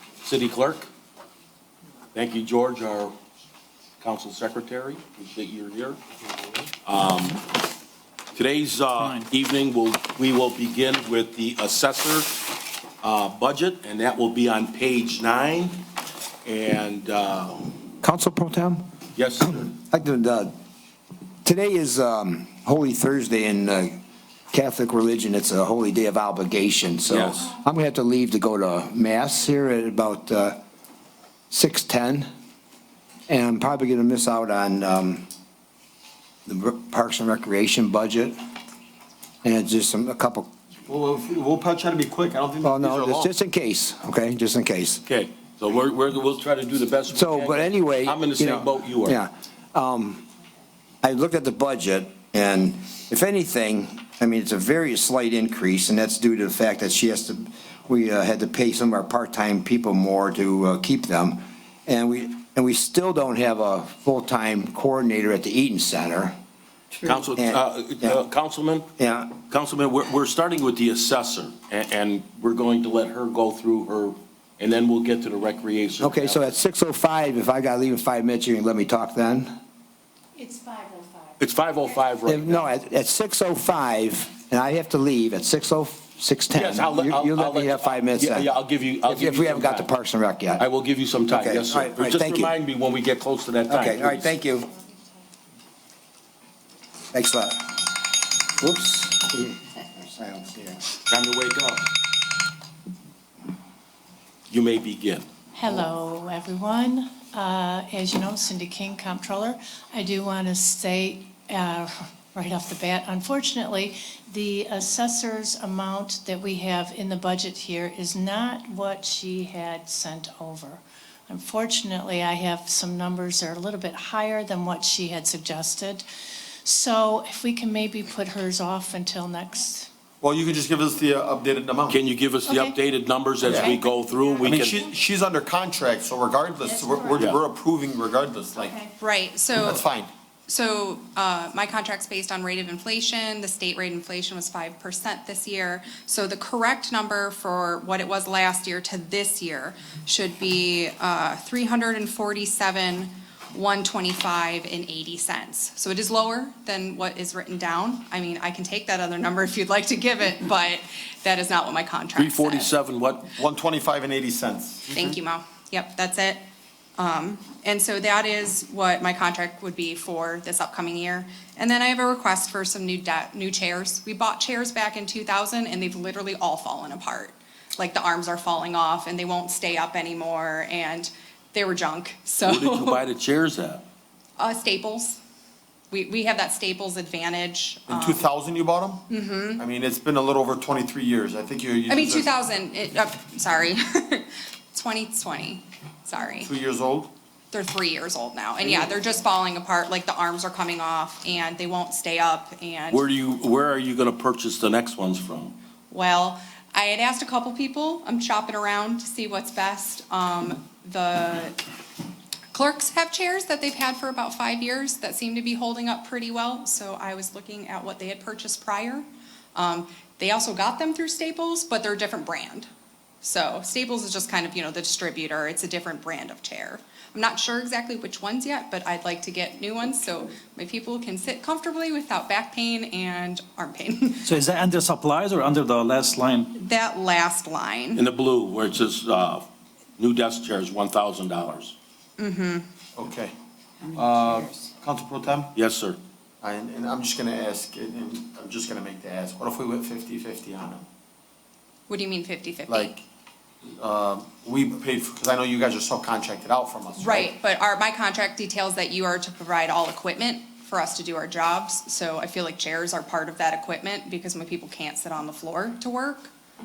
City Clerk. Thank you, George, our Council Secretary, that you're here. Um, Today's uh, evening, will- we will begin with the assessor uh, budget, and that will be on page nine. And, uh, Council Pro Tem, yes, sir. I'd like to, uh, today is um, Holy Thursday in uh, Catholic religion. It's a holy day of obligation, so Yes. I'm gonna have to leave to go to mass here at about uh, 6:10. And I'm probably gonna miss out on um, the Re- Parks and Recreation budget. And just some, a couple, Well, if- we'll probably try to be quick. I don't think these well, are Oh, no, just- long. just in case, okay, just in case. Okay, so we're, we're, we'll try to do the best we can. So, but anyway. I'm in the you know, same boat you are. Yeah. Um, I looked at the budget, and if anything, I mean, it's a very slight increase, and that's due to the fact that she has to, we uh, had to pay some of our part-time people more to uh, keep them. And we, and we still don't have a full-time coordinator at the Eaton Center. Council, uh, Yeah, uh, yeah. Councilman, Yeah, Councilman, we're, we're starting with the assessor, and, and we're going to let her go through her, and then we'll get to the recreation. okay, so at 6:05, if I gotta leave in five minutes, you can let me talk then? It's 505. It's 5:05 If- right now. No, at, at 6:05, and I have to leave at 6:06, 6:10. Yes, I'll let- You- I'll- You I'll let me let- have five minutes Yeah, then. yeah, I'll give you- I'll If- give If you we haven't some got the time. Parks and Rec yet. I will give you some time, Okay, yes, sir. all right, all right, Just thank you. remind me when we get close to that time. Okay, all right, please. thank you. Thanks a lot. Whoops. I don't see it. Time to wake up. You may begin. Hello, everyone. Uh, As you know, Cindy King, Comptroller. I do want to state uh, right off the bat, unfortunately, the assessor's amount that we have in the budget here is not what she had sent over. Unfortunately, I have some numbers that are a little bit higher than what she had suggested. So if we can maybe put hers off until next Well, you can just give us the uh, updated amount. Can you give us the Okay. updated numbers as we Okay. go through? I We mean, can, she, she's under contract, so regardless, That's we're, we're correct. we're approving regardless, like, Right, so, that's fine. so uh, my contract's based on rate of inflation. The state rate inflation was 5% this year. So the correct number for what it was last year to this year should be uh, 347, 125 and 80 cents. So it is lower than what is written down. I mean, I can take that other number if you'd like to give it, but that is not what my contract says. 347, what? One twenty-five and eighty cents. Thank you, Mo. Yep, that's it. Um, And so that is what my contract would be for this upcoming year. And then I have a request for some new debt, new chairs. We bought chairs back in 2000, and they've literally all fallen apart. Like, the arms are falling off, and they won't stay up anymore, and they were junk, so. Where did you buy the chairs at? Uh, Staples. We, we have that Staples advantage. um, In two thousand you bought them? Mm-hmm. I mean, it's been a little over twenty-three years. I think you. you I mean, deserve- 2000, it, uh, sorry, 2020, sorry. Two years old? they're three years old now, and yeah, they're just falling apart. Like the arms are coming off, and they won't stay up. And Where do you, where are you gonna purchase the next ones from? well, I had asked a couple people. I'm shopping around to see what's best. Um, the clerks have chairs that they've had for about five years that seem to be holding up pretty well. So I was looking at what they had purchased prior. Um, they also got them through Staples, but they're a different brand. So Staples is just kind of, you know, the distributor. It's a different brand of chair. I'm not sure exactly which ones yet, but I'd like to get new ones so my people can sit comfortably without back pain and arm pain. So is that under supplies or under the last line? that last line. In the blue, where it says, uh, new desk chairs, one thousand dollars. Okay. Uh, Council Pro Tem? Yes, sir. And, and I'm just gonna ask, and, and I'm just gonna make the ask, what if we went fifty-fifty on them? What do you mean 50/50? Like, um, we paid, for because I know you guys are subcontracted out from us, right? Right, but our, my contract details that you are to provide all equipment for us to do our jobs. So I feel like chairs are part of that equipment because my people can't sit on the floor to work.